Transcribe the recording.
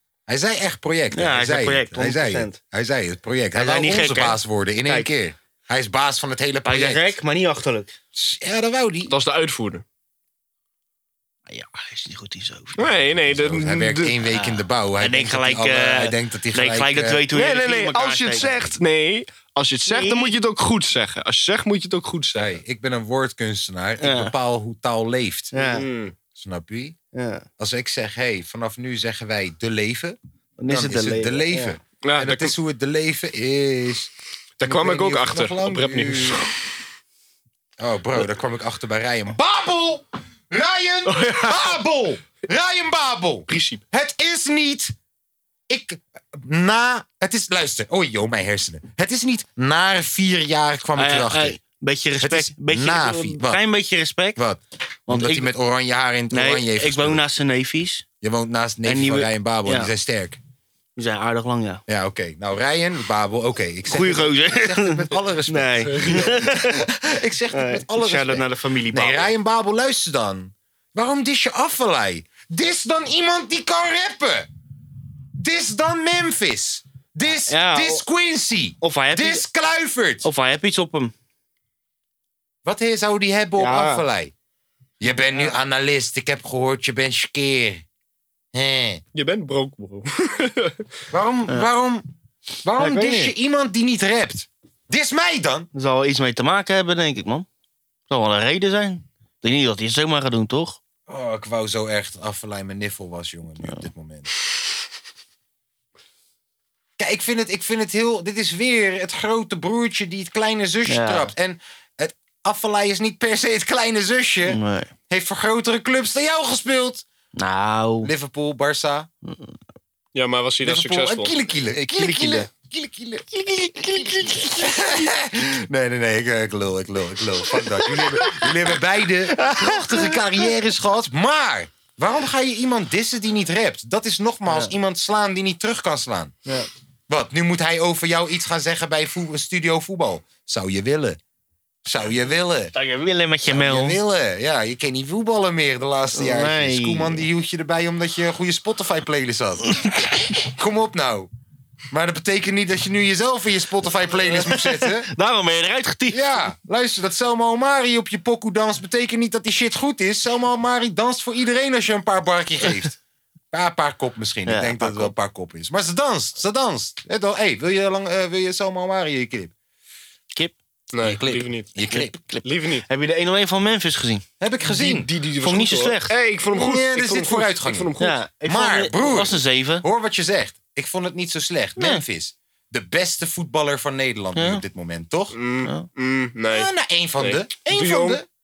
Hij zei echt project. hè? Ja, hij zei project, het. Hij zei, het. 100%. hij zei het project. Hij, Hij zei wou niet onze gek, hè? baas worden in één Kijk. keer. Hij is baas van het hele Hij is project. gek, maar niet achterlijk. Ja, dat wou hij. Dat is de uitvoerder. Ja, hij is niet goed in zijn hoofd. Nee, nee. De, Hij werkt de- één week in de bouw. Hij Hij denkt dat hij gelijk, alle- eh, hij denkt dat hij Nee, gelijk... gelijk dat eh, weet hoe je Nee, de nee, vier nee. in elkaar Als je het steekt. zegt, nee. Als je het zegt, dan Nee. moet je het ook goed zeggen. Als je het zegt, moet je het ook goed hey, zeggen. ik ben een woordkunstenaar. Ja. Ik bepaal hoe taal leeft. Ja, Hmm. Mm. Snap je? ja. Als ik zeg, hey, vanaf nu zeggen wij de leven. Dan is het de leven. leven. Ja, daar, en dat is hoe het de leven is. daar kwam weet ik niet ook of het nog achter lang op Rap Nieuws. duurt. Oh bro, daar kwam ik achter bij Ryan. Babel! Ryan Oh, Babel! Ryan Babel! Principe. Het is niet... Ik... Na... Het is... Luister. Oh joh, mijn hersenen. Het is niet na vier jaar kwam ik Eh, erachter. eh, beetje Het is respect. Beetje, navi. een Wat? klein beetje respect. Wat? Omdat ik- hij met oranje haar in het oranje Nee, heeft ik woon gespeeld. naast de neefjes. Je woont naast neef En die van we- Ryan Babel. Ja. Die zijn sterk. Die zijn aardig lang, ja. Ja, oké. Nou, Ryan Babel, oké. ik zeg Goeie het- Ik zeg het gozer. met alle respect. Nee. Ik zeg het met alle Shout-out respect. naar de familie. Nee, Babel. Ryan Babel, luister dan. Waarom dis je Afvalai? Dis dan iemand die kan rappen. Dis dan Memphis. Dis, Ja, dis Quincy. Of hij, heeft iets, Dis Kluivert. of hij heeft iets op hem. Wat he- zou die hebben op Ja. Afvalai? Je bent nu analist. Ik heb gehoord, je bent skeer. Hè. Je bent broek, bro. Waarom, waarom, waarom Ja, ik weet dis je niet. iemand die niet rapt? Dis mij dan. Er zal wel iets mee te maken hebben, denk ik, man. Zal wel een reden zijn. Ik denk niet dat hij het zomaar gaat doen, toch? Oh, ik wou zo echt dat Affelijn mijn niffel was, jongen, nu op dit moment. Kijk, ik vind, het, ik vind het heel... Dit is weer het grote broertje die het kleine zusje Ja. trapt. En het Affelijn is niet per se het kleine zusje. Nee. Heeft voor grotere clubs dan jou gespeeld. Nou, Liverpool, Barça, Ja, maar was hij dat Liverpool eh, en succesvol? kiele kiele. Kiele kiele. Kiele kiele. Nee, nee, nee, ik, ik lul, ik lul, ik lul. Fuck dat. Jullie hebben, jullie hebben beide prachtige carrières gehad. Maar waarom ga je iemand dissen die niet rapt? Dat is nogmaals iemand slaan die niet terug kan slaan. Wat, nu moet hij over jou iets gaan zeggen bij voe- studio voetbal? Zou je willen? Zou je willen? zou je willen met je Zou mel? je willen? Ja, je kan niet voetballen meer de laatste jaren. Nee. Koeman die hield je erbij omdat je een goede Spotify-playlist had. Kom op nou. Maar dat betekent niet dat je nu jezelf in je Spotify-playlist moet zetten. Daarom ben je eruit getiefd. Ja, luister, dat Selma Omari op je pokoe danst... betekent niet dat die shit goed is. Selma Omari danst voor iedereen als je een paar barkie geeft. Ja, een paar kop misschien. Ja, Ik denk een dat paar het wel een paar kop is. Maar ze danst, ze danst. Hé, hey, wil, je lang, eh, wil je Selma Omari in je clip? Kip. Nee, liever niet. Je clip. Liever niet. Heb je de 101 van Memphis gezien? Heb ik gezien. Die, die, die was Vond ik niet goed, zo hoor. slecht. Hey, ik vond hem goed. Ik Nee, er vond zit hem goed. vooruitgang. Ik vond hem goed. Ja. ik Maar, vond het- broer. was een 7. Hoor wat je zegt. Ik vond het niet zo slecht. Nee. Memphis. De beste voetballer van Nederland nu Ja. op dit moment, toch? Mm, Ja. mm, nee. Ja, nou, één van Nee. de. Één De van Jong. de.